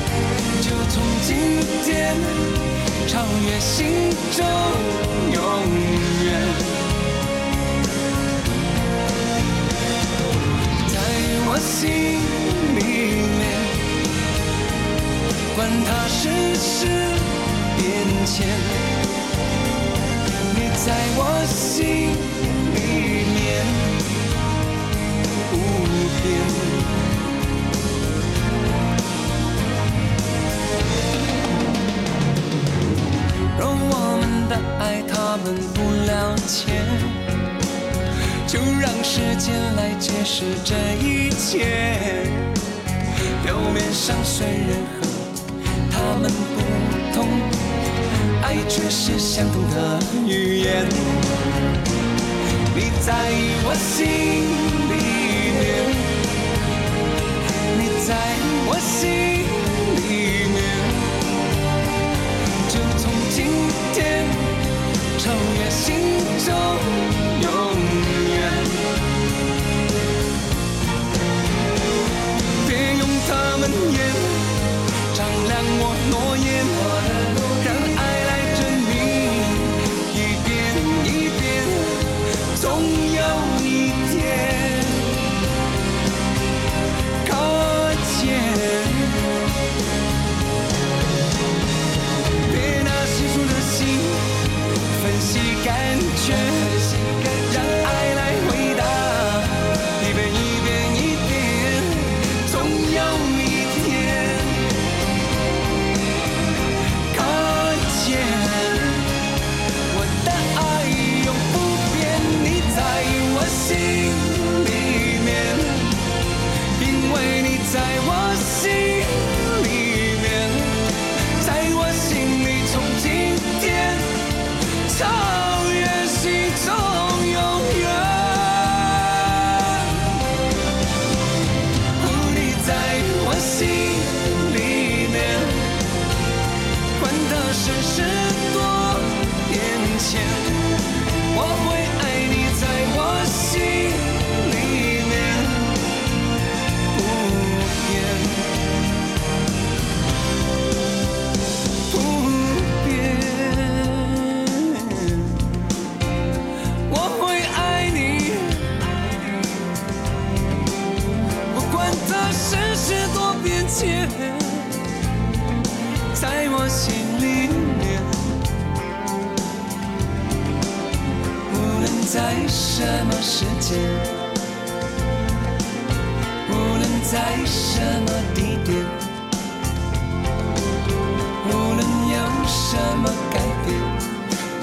就从今天超越心中永远。在我心里面，管它世事变迁，你在我心里面无边。若我们的爱他们不了解，就让时间来解释这一切。表面上虽然和他们不同，爱却是相同的语言。你在我心里面，你在我心里面。就从今天超越心中永远。别用他们言丈量我诺言，让爱来证明，一遍一遍，总有一天靠近。别拿世俗的心分析感觉，让爱来回答，一遍一遍一遍，总有一天靠近。我的爱永不变，你在我心里面，因为你在我心里面。在我心里，从今天超越心中永远。哦你在我心里面，管它世事多变迁，我会爱你，在我心里面不变。不变，我会爱你，不管它世事多变迁，在我心里面，无论在什么时间，无论在什么地点。无论有什么改变，